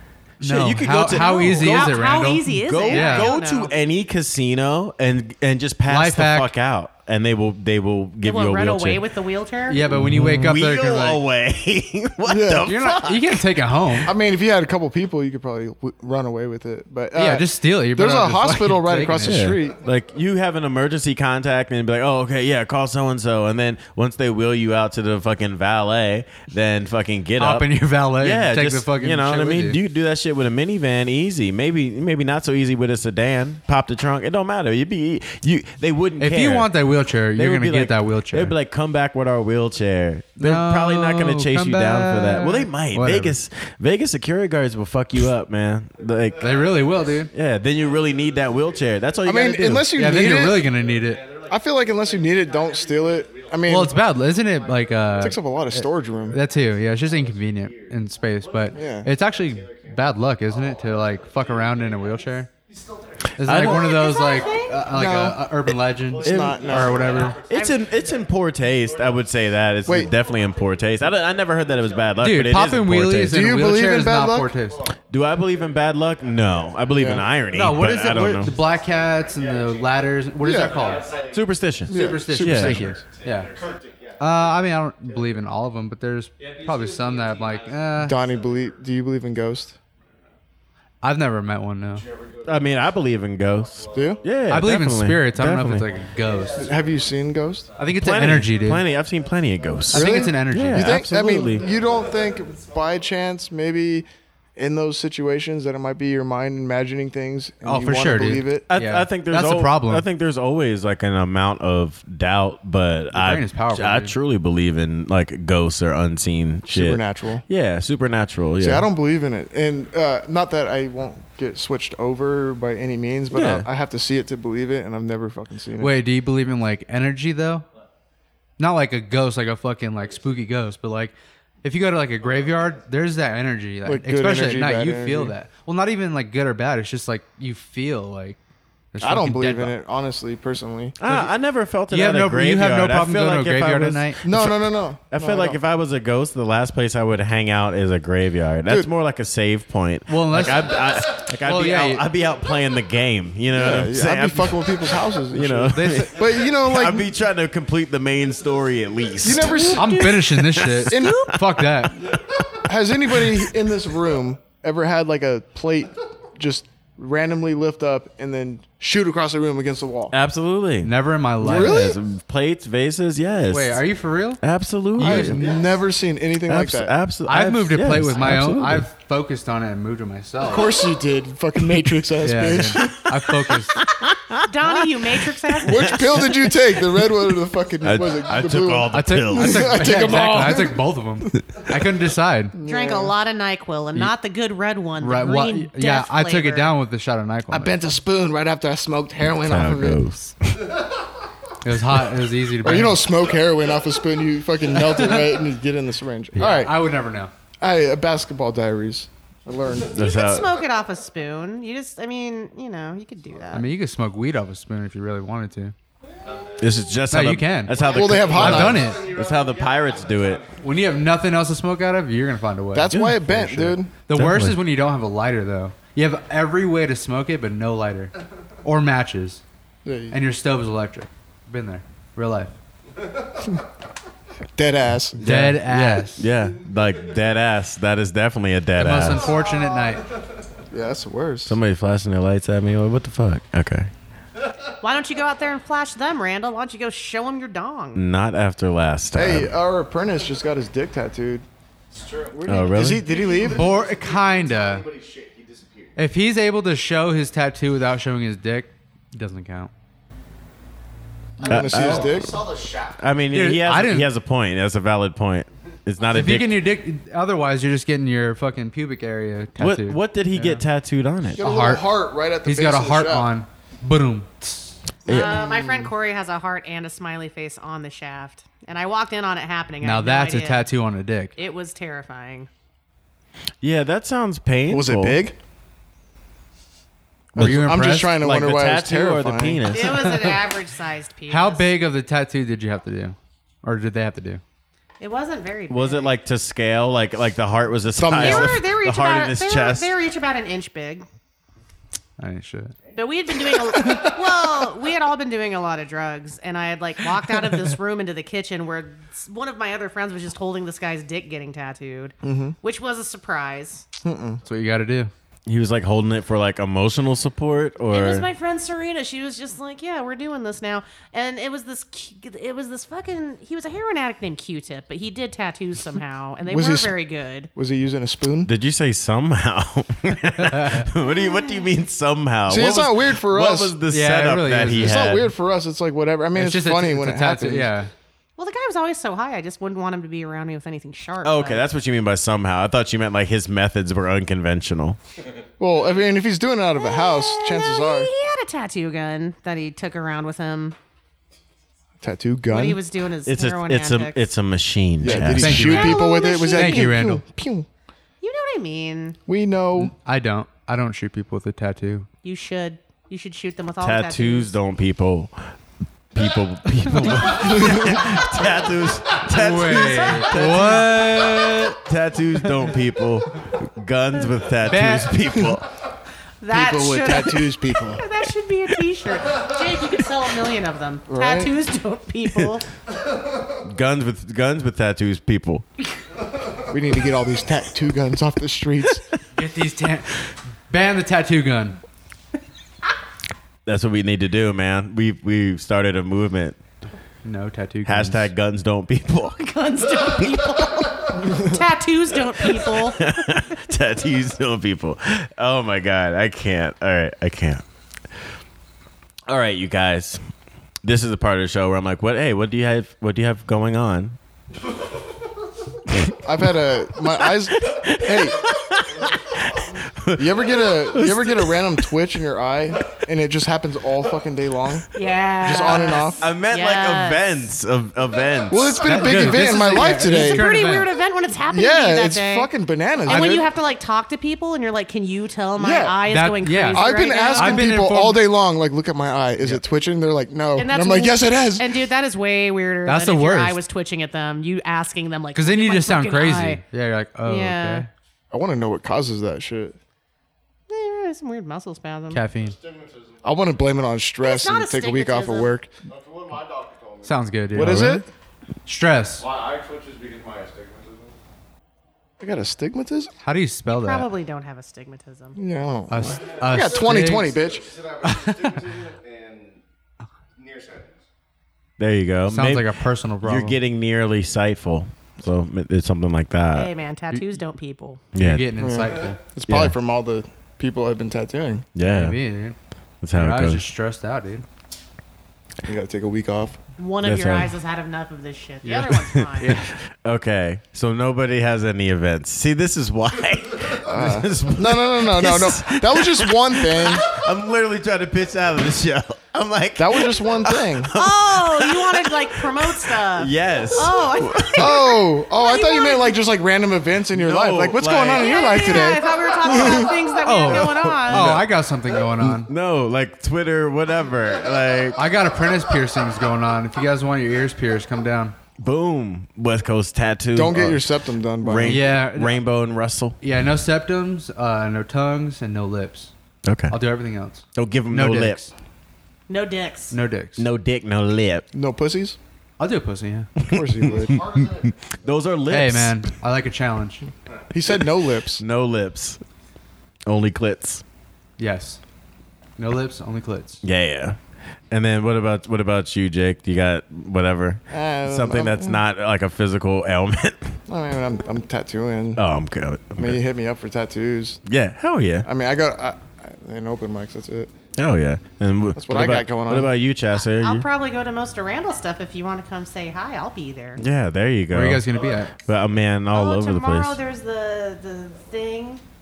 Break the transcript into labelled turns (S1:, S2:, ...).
S1: Shit,
S2: No,
S1: you could
S2: how,
S1: go to-
S2: how
S1: No,
S2: easy
S1: go-
S2: is
S3: how,
S2: it,
S3: how
S2: Randall?
S3: easy is
S1: go
S3: it?
S2: Yeah.
S3: I
S1: go
S3: don't
S1: to
S3: know.
S1: any casino and and just pass
S2: Life
S1: the
S2: hack.
S1: fuck out, and they will they will give
S3: What,
S1: you a
S3: run
S1: wheelchair.
S3: away with the wheelchair?
S2: Yeah, but when you wake up,
S1: Wheel
S2: they're gonna be like,
S1: away. what
S4: Yeah.
S1: the
S2: you're not. You can't take it home.
S4: I mean, if you had a couple people, you could probably w- run away with it. But uh,
S2: Yeah, just steal it. You're
S4: There's
S2: better
S4: a
S2: off just
S4: hospital
S2: fucking
S4: right
S2: taking
S4: across the
S2: it.
S4: street.
S1: Like you have an emergency contact and be like, oh, okay, yeah, call so and so, and then once they wheel you out to the fucking valet, then fucking get
S2: Hop
S1: up
S2: in your valet.
S1: yeah,
S2: and take
S1: just,
S2: the fucking.
S1: you know
S2: shit
S1: what I
S2: with
S1: mean.
S2: you.
S1: You. could do that shit with a minivan, easy. Maybe maybe not so easy with a sedan. Pop the trunk. It don't matter. You'd be you. They wouldn't.
S2: If
S1: care.
S2: you want that wheelchair,
S1: They
S2: you're
S1: would
S2: gonna
S1: be
S2: get
S1: like-
S2: that wheelchair.
S1: They'd be like, "Come back with our wheelchair." They're
S2: No,
S1: probably not going to chase
S2: come
S1: you down for that. Well, they
S2: back.
S1: might.
S2: Whatever.
S1: Vegas, Vegas security guards will fuck you up, man. Like,
S2: they really will, dude.
S1: yeah, then you really need that wheelchair. That's all you
S4: I
S1: gotta
S4: mean,
S1: do.
S4: unless you
S2: Yeah, then
S4: need
S2: you're
S4: it,
S2: really gonna need it.
S4: I feel like unless you need it, don't steal it. I mean,
S2: Well, it's bad, isn't it? Like uh,
S4: it takes up a lot of storage room.
S2: that too. Yeah, it's just inconvenient in space, but
S4: Yeah.
S2: it's actually bad luck, isn't it, to like fuck around in a wheelchair? It's
S1: I
S2: like
S1: don't-
S2: one of those like uh, like
S4: No.
S2: a, a urban legend
S4: It's not, no.
S2: or whatever.
S1: It's in it's in poor taste. I would say that it's
S4: Wait.
S1: definitely in poor taste. I, don't- I never heard that it was bad luck, but
S2: Dude,
S1: it is
S2: popping
S1: in poor
S2: wheelies
S1: taste.
S4: Do
S2: in a
S4: you believe
S2: wheelchair
S4: in
S2: is
S4: bad
S2: not
S4: luck?
S2: poor taste.
S1: Do I believe in bad luck? No, I believe in
S4: Yeah.
S1: irony.
S2: No, what is
S1: I
S2: it?
S1: don't
S2: What,
S1: know.
S2: The black cats and the ladders. What is
S4: Yeah.
S2: that called?
S1: Superstition.
S2: Superstition.
S1: Yeah.
S2: Thank you. Yeah. Uh, I mean, I don't believe in all of them, but there's probably some that I'm like, eh,
S4: Donnie, believe, do you believe in ghosts?
S2: I've never met one. No,
S1: I mean, I believe in ghosts.
S4: Do you?
S1: Yeah,
S2: I believe in
S1: definitely.
S2: spirits. I don't know
S1: Definitely.
S2: if it's like a ghost.
S4: Have you seen ghosts?
S2: I think it's
S1: Plenty,
S2: an energy, dude.
S1: Plenty. I've seen plenty of ghosts.
S2: I think
S4: Really?
S2: it's an energy.
S1: Yeah.
S4: You think? I mean,
S1: absolutely.
S4: you don't think by chance maybe in those situations that it might be your mind imagining things and
S2: Oh,
S4: you
S2: for
S4: wanna
S2: sure, dude.
S4: believe it?
S1: I,
S2: Yeah.
S1: I think there's
S2: That's the
S1: al-
S2: problem.
S1: I think there's always like an amount of doubt, but I
S2: brain is powerful,
S1: I
S2: dude.
S1: truly believe in like ghosts or unseen shit.
S4: Supernatural.
S1: Yeah, supernatural. Yeah.
S4: See, I don't believe in it, and uh, not that I won't get switched over by any means, but
S1: Yeah.
S4: I, I have to see it to believe it, and I've never fucking seen it.
S2: Wait, do you believe in like energy though? Not like a ghost, like a fucking like spooky ghost, but like if you go to like a graveyard, there's that energy, like,
S4: Like good
S2: especially
S4: energy,
S2: at night,
S4: bad
S2: you feel
S4: energy.
S2: that. Well, not even like good or bad. It's just like you feel like. there's
S4: I don't
S2: fucking
S4: believe
S2: dead
S4: in
S2: bo-
S4: it, honestly, personally.
S1: I, I never felt it.
S2: You have
S1: at a
S2: no, you
S1: graveyard.
S2: have no problem
S1: I feel
S2: going
S1: like
S2: to a
S1: if I
S2: graveyard
S1: was-
S2: at night.
S4: No, no, no, no.
S1: I feel like if I was a ghost, the last place I would hang out is a graveyard. That's
S4: Dude.
S1: more like a save point.
S2: Well, unless-
S1: like I'd, I, like I'd
S2: Well,
S1: be
S2: yeah,
S1: out,
S2: you-
S1: I'd be out playing the game. You know what I'm
S4: I'd
S1: saying?
S4: be fucking with people's houses, and
S1: uh, you know,
S2: They say-
S4: But you know, like
S1: I'd be trying to complete the main story at least.
S4: you never. s-
S2: I'm finishing this shit.
S4: In-
S2: Fuck that.
S4: has anybody in this room ever had like a plate just randomly lift up and then shoot across the room against the wall?
S1: Absolutely.
S2: Never in my life.
S4: Really?
S1: Yes. Plates, vases, yes.
S2: Wait, are you for real?
S1: Absolutely.
S4: I've never seen anything like that.
S1: Absolutely.
S2: I've, moved a plate with my own. I've focused on it and moved it myself.
S4: Of course you did, fucking Matrix ass
S2: Yeah,
S4: bitch.
S2: dude. I focused.
S3: Donnie, you Matrix ass.
S4: Which pill did you take? The red one or the fucking?
S1: I,
S4: was it
S1: I
S4: the
S1: took
S4: blue
S1: all
S4: one?
S1: the
S2: I took. I
S1: pills.
S2: took,
S4: I took
S2: yeah,
S4: 'em
S2: exactly.
S4: all.
S2: I took both of them. I couldn't decide.
S3: Drank a lot of Nyquil and not the good red one. The
S2: Right.
S3: Green
S2: Well,
S3: death
S2: yeah, I took it
S3: flavor.
S2: down with the shot of Nyquil.
S4: I bent a spoon right after I smoked heroin
S1: How
S4: off
S1: it
S4: of it.
S1: goes.
S2: It was hot. It was easy to
S4: Or
S2: bend.
S4: you don't smoke heroin off a spoon. You fucking melt it right and you get in the syringe. All right,
S2: I would never know.
S4: I, uh, basketball diaries. I learned.
S1: That's
S3: You
S1: how-
S3: could smoke it off a spoon. You just, I mean, you know, you could do that.
S2: I mean, you could smoke weed off a spoon if you really wanted to.
S1: This is just
S2: No,
S1: how the-
S2: you can.
S1: That's how the,
S4: Well, they have hot
S2: I've done
S4: dogs.
S2: it.
S1: That's how the pirates do it.
S2: When you have nothing else to smoke out of, you're gonna find a way.
S4: That's why it bent, dude.
S2: the worst
S1: Definitely.
S2: is when you don't have a lighter though. You have every way to smoke it, but no lighter, or matches,
S4: Yeah, you-
S2: and your stove is electric. Been there, real life.
S4: Dead ass.
S2: Dead ass.
S1: Yeah, like dead ass. That is definitely a dead
S2: The most
S1: ass.
S2: unfortunate night.
S4: Yeah, that's the worst.
S1: Somebody flashing their lights at me. Like, What the fuck? Okay.
S3: Why don't you go out there and flash them, Randall? Why don't you go show them your dong?
S1: Not after last time.
S4: hey, our apprentice just got his dick tattooed.
S1: oh, really?
S4: Is he? Did he leave?
S2: Or kinda. If he's able to show his tattoo without showing his dick, it doesn't count.
S4: You want to see his dick?
S1: I mean,
S2: Dude,
S1: he, has,
S2: I didn't-
S1: he has a point. That's a valid point. It's not
S2: If
S1: a
S2: you
S1: dick.
S2: get your dick, otherwise you're just getting your fucking pubic area
S1: what,
S2: tattooed.
S1: what did he get tattooed on it?
S4: Got a, little
S2: heart.
S4: heart. right at the.
S2: He's
S4: base
S2: got a
S4: of the
S2: heart
S4: shaft.
S2: on. Boom.
S3: Uh, my friend Corey has a heart and a smiley face on the shaft, and I walked in on it happening. I
S2: Now
S3: had no
S2: that's a
S3: idea.
S2: tattoo on a dick.
S3: It was terrifying.
S1: Yeah, that sounds painful.
S4: Was it big?
S2: Were you impressed?
S4: I'm just trying to
S1: Like
S4: wonder
S1: the
S4: why it's
S1: tattoo or
S4: terrifying.
S1: the penis?
S3: It was an average sized piece.
S2: How big of the tattoo did you have to do, or did they have to do?
S3: It wasn't very. Big.
S1: Was it like to scale? Like like the heart was the
S3: They
S1: size
S4: Thumbnail.
S3: were,
S1: of
S3: they were
S1: the
S3: each
S1: heart
S3: about,
S1: in his
S3: they were-
S1: chest?
S3: they were each about an inch big.
S2: I ain't shit.
S3: But we had been doing a well, we had all been doing a lot of drugs, and I had like walked out of this room into the kitchen where s- one of my other friends was just holding this guy's dick getting tattooed, which was a surprise.
S2: That's what you got to do.
S1: He was like holding it for like emotional support, or
S3: It was my friend Serena. She was just like, "Yeah, we're doing this now," and it was this. cu- It was this fucking. He was a heroin addict named Q-Tip, but he did tattoos somehow, and they
S4: Was
S3: were
S4: his-
S3: very good.
S4: Was he using a spoon?
S1: did you say somehow? what do you What do you mean somehow?
S4: See,
S1: what
S4: it's not weird for
S1: what
S4: us.
S1: was the
S2: Yeah, it
S1: setup
S2: really
S1: that
S2: is.
S1: he
S4: It's
S1: had?
S4: not weird for us. It's like whatever. I mean, it's,
S2: a-
S4: funny when
S2: a
S4: it happens.
S2: Yeah.
S3: Well, the guy was always so high, I just wouldn't want him to be around me with anything sharp.
S1: Oh, okay,
S3: but-
S1: that's what you mean by somehow. I thought you meant like his methods were unconventional.
S4: Well, I mean, if he's doing it out of a house, chances
S3: No,
S4: are
S3: he, he had a tattoo gun that he took around with him
S4: tattoo
S3: when
S4: gun.
S3: he was doing his
S1: It's a
S3: heroin
S1: it's
S3: antics.
S1: a it's a machine.
S4: yeah, did he
S1: Jack.
S2: Thank you,
S4: shoot
S2: Randall.
S4: people with it? Was that
S2: Thank you,
S4: pew, pew,
S2: Randall. Mm.
S4: pew?
S3: you know what I mean.
S4: We know.
S2: I don't. I don't shoot people with a tattoo.
S3: You should. You should shoot them with all the
S1: tattoos
S3: tattoos.
S1: don't people people people tattoos tattoos
S2: Wait,
S1: what tattoos don't people guns with tattoos
S2: That-
S1: people
S3: That
S4: people with
S3: should
S4: tattoos, people.
S3: that should be a T-shirt. Jake, you could sell a million of them. Tattoos don't people.
S1: guns with guns with tattoos people
S4: We need to get all these tattoo guns off the streets.
S2: Get these ta- ban the tattoo gun.
S1: that's what we need to do man we we started a movement
S2: No tattoo guns.
S1: hashtag guns don't people
S3: Guns don't people. tattoos don't people.
S1: tattoos don't people oh my god i can't all right i can't all right you guys this is the part of the show where i'm like what hey what do you have what do you have going on
S4: I've had a my eyes. Hey, you ever get a you ever get a random twitch in your eye, and it just happens all fucking day long,
S3: Yeah.
S4: just on and off.
S1: I meant
S3: Yes.
S1: like events of events.
S4: Well, it's been a big
S2: Good.
S4: event
S2: This
S4: in
S2: is
S4: my
S2: a-
S4: life
S2: this is a
S4: today.
S2: current
S3: Pretty
S2: event.
S3: weird event when it's happening to you
S4: Yeah,
S3: that
S4: it's
S3: day.
S4: fucking bananas.
S3: And when
S4: dude.
S3: you have to like talk to people and you're like, "Can you tell my
S4: Yeah.
S3: eye is
S2: That-
S3: going
S2: yeah.
S3: crazy?"
S4: I've been
S3: right now?"
S4: asking
S2: I've been
S4: people
S2: informed-
S4: all day long, like, look at my eye. Is it twitching? They're like, no. And, I'm like, yes, it is.
S3: And dude, that is way weirder.
S2: That's
S3: than
S2: the
S3: if Your
S2: worst.
S3: eye was twitching at them. You asking them like
S2: Because then
S3: "Look
S2: you
S3: at my
S2: just sound
S3: fucking
S2: crazy.
S3: eye."
S2: Yeah, you're like, oh,
S3: Yeah.
S2: okay.
S4: I want to know what causes that shit.
S3: There is some weird muscle spasm.
S2: Caffeine.
S4: I want to blame it on stress
S3: It's not
S4: and
S3: a
S4: take a week off of
S3: stigmatism.
S4: work.
S5: That's what my doctor told me.
S2: Sounds good, dude.
S4: What is it?
S2: Stress.
S5: My eye twitches because my astigmatism.
S4: I got astigmatism?
S2: How do you spell that?
S3: Probably don't have astigmatism.
S4: No.
S2: A
S4: I
S2: s- a
S4: got 2020,
S2: stig-
S4: bitch.
S5: Said I have astigmatism and nearsightedness.
S1: there you go.
S2: Sounds
S1: Maybe
S2: like a personal problem.
S1: You're getting nearly sightful, so it's something like that.
S3: Hey man, tattoos don't people.
S1: yeah,
S2: You're getting insightful.
S4: It's probably
S1: Yeah.
S4: from all the people I've been tattooing.
S1: yeah.
S2: Maybe, dude.
S1: That's
S2: Your
S1: how it
S2: eyes
S1: goes.
S2: just stressed out, dude.
S4: You got to take a week off.
S3: One of
S1: That's
S3: your
S1: right.
S3: eyes has had enough of this shit. The
S2: Yeah.
S3: other one's fine.
S1: okay, so nobody has any events. See, this is why. This is-
S4: No, no, no, no, no, no. That was just one thing.
S1: I'm literally trying to pitch out of the show. I'm like,
S4: That was just one thing.
S3: Oh, you wanted to like promote stuff.
S1: yes.
S3: Oh, I,
S4: Oh, oh, I
S3: you
S4: thought you
S3: wanna-
S4: meant like just like random events in your
S1: No,
S4: life. Like, what's going on in
S1: like-
S4: your life
S3: Yeah, I
S4: today?
S3: thought we were talking about things that we had
S2: Oh.
S3: going on.
S2: Oh, I got something going on.
S1: No, like Twitter, whatever. Like,
S2: I got apprentice piercings going on. If you guys want your ears pierced, come down.
S1: boom. West Coast tattoo.
S4: Don't get
S1: Uh,
S4: your septum done by
S1: rain-
S4: me.
S2: Yeah.
S1: Rainbow and Russell.
S2: Yeah, no septums, uh, no tongues, and no lips.
S1: Okay.
S2: I'll do everything else.
S1: Don't give them
S2: No,
S1: no,
S2: dicks.
S1: lips.
S3: No dicks.
S2: No dicks.
S1: No dick, no lip.
S4: No pussies?
S2: I'll do a pussy. Yeah.
S4: Of course you would.
S1: Those are lips.
S2: Hey man, I like a challenge.
S4: He said no lips.
S1: No lips. Only clits.
S2: Yes. No lips, only clits.
S1: Yeah, yeah. And then what about what about you, Jake? You got whatever
S4: Um,
S1: something
S4: um,
S1: that's not like a physical ailment.
S4: I mean, I'm, I'm tattooing.
S1: oh, I'm good. I'm
S4: I mean, you
S1: good.
S4: hit me up for tattoos.
S1: Yeah, hell yeah,
S4: I mean, I got I, I, an open mics. That's it.
S1: hell yeah. And wh-
S4: That's what I
S1: about,
S4: got going
S1: What
S4: on.
S1: about you, Chasser?
S3: I'll
S1: You-
S3: probably go to most of Randall's stuff if you want to come say hi. I'll be there.
S1: yeah, there you go.
S2: Where are you guys gonna be at?
S1: But, uh, man, all
S3: oh,
S1: over the
S3: tomorrow
S1: place.
S3: there's the the thing.